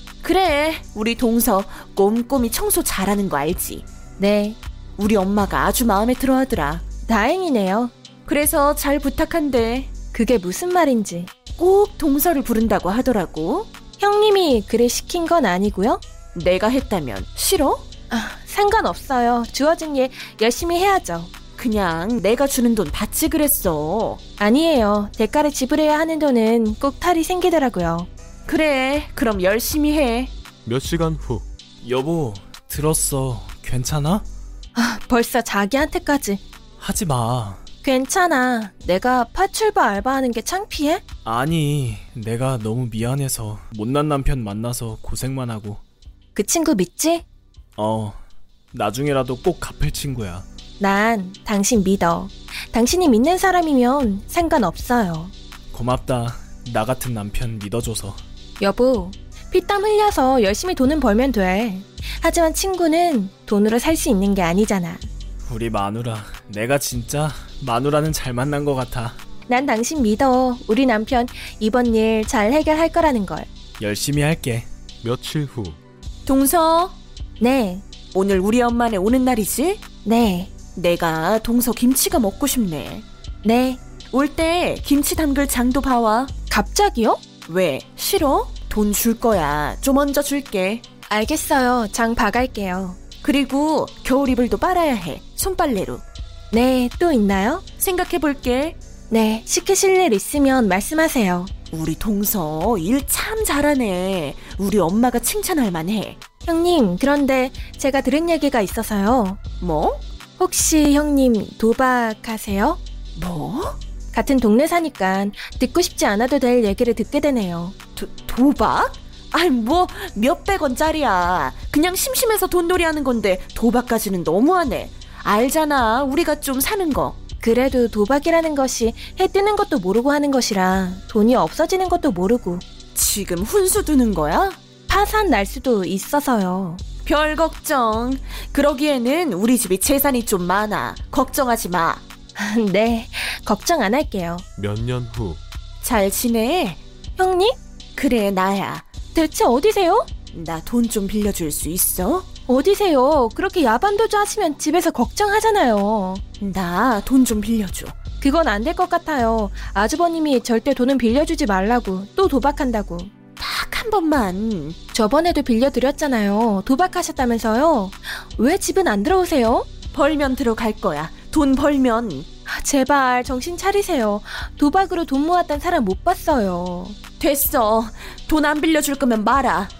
그래 우리 동서 꼼꼼히 청소 잘하는 거 알지? 네, 우리 엄마가 아주 마음에 들어하더라 다행이네요. 그래서 잘 부탁한대 그게 무슨 말인지. 꼭 동서를 부른다고 하더라고 형님이 그를 시킨 건 아니고요. 내가 했다면 싫어? 아, 상관없어요. 주어진 일 열심히 해야죠. 그냥 내가 주는 돈 받지 그랬어 아니에요. 대가를 지불해야 하는 돈은 꼭 탈이 생기더라고요. 그래, 그럼 열심히 해. 몇 시간 후 여보, 들었어. 괜찮아? 벌써 자기한테까지. 하지 마. 괜찮아. 내가 파출부 알바하는 게 창피해? 아니, 내가 너무 미안해서 못난 남편 만나서 고생만 하고. 그 친구 믿지? 어, 나중에라도 꼭 갚을 친구야. 난 당신 믿어. 당신이 믿는 사람이면 상관없어요. 고맙다. 나 같은 남편 믿어줘서. 여보, 피땀 흘려서 열심히 돈은 벌면 돼. 하지만 친구는 돈으로 살 수 있는 게 아니잖아. 우리 마누라. 내가 진짜 마누라는 잘 만난 것 같아. 난 당신 믿어. 우리 남편 이번 일 잘 해결할 거라는 걸. 열심히 할게. 며칠 후 동서, 네, 오늘 우리 엄마네 오는 날이지? 네, 내가 동서 김치가 먹고 싶네. 네. 올 때 김치 담글 장도 봐와. 갑자기요? 왜? 싫어? 돈 줄 거야. 좀 얹어 줄게. 알겠어요. 장 봐갈게요. 그리고 겨울 이불도 빨아야 해. 손빨래로. 네, 또 있나요? 생각해 볼게. 네, 시키실 일 있으면 말씀하세요. 우리 동서 일 참 잘하네. 우리 엄마가 칭찬할 만해. 형님, 그런데 제가 들은 얘기가 있어서요. 뭐? 혹시 형님 도박하세요? 뭐? 같은 동네 사니까 듣고 싶지 않아도 될 얘기를 듣게 되네요. 도, 도박? 아이 뭐 몇백 원짜리야. 그냥 심심해서 돈놀이 하는 건데 도박까지는 너무하네. 알잖아 우리가 좀 사는 거. 그래도 도박이라는 것이 해 뜨는 것도 모르고 하는 것이라 돈이 없어지는 것도 모르고 지금 훈수 두는 거야? 파산 날 수도 있어서요. 별 걱정. 그러기에는 우리 집이 재산이 좀 많아. 걱정하지 마. 네, 걱정 안 할게요. 몇 년 후 잘 지내? 형님, 그래 나야. 대체 어디세요? 나 돈 좀 빌려줄 수 있어? 어디세요? 그렇게 야반도주 하시면 집에서 걱정하잖아요. 나 돈 좀 빌려줘. 그건 안 될 것 같아요. 아주버님이 절대 돈은 빌려주지 말라고 또 도박한다고. 딱 한 번만. 저번에도 빌려드렸잖아요. 도박하셨다면서요? 왜 집은 안 들어오세요? 벌면 들어갈 거야. 돈 벌면 아, 제발 정신 차리세요. 도박으로 돈 모았던 사람 못 봤어요. 됐어. 돈 안 빌려줄 거면 말아.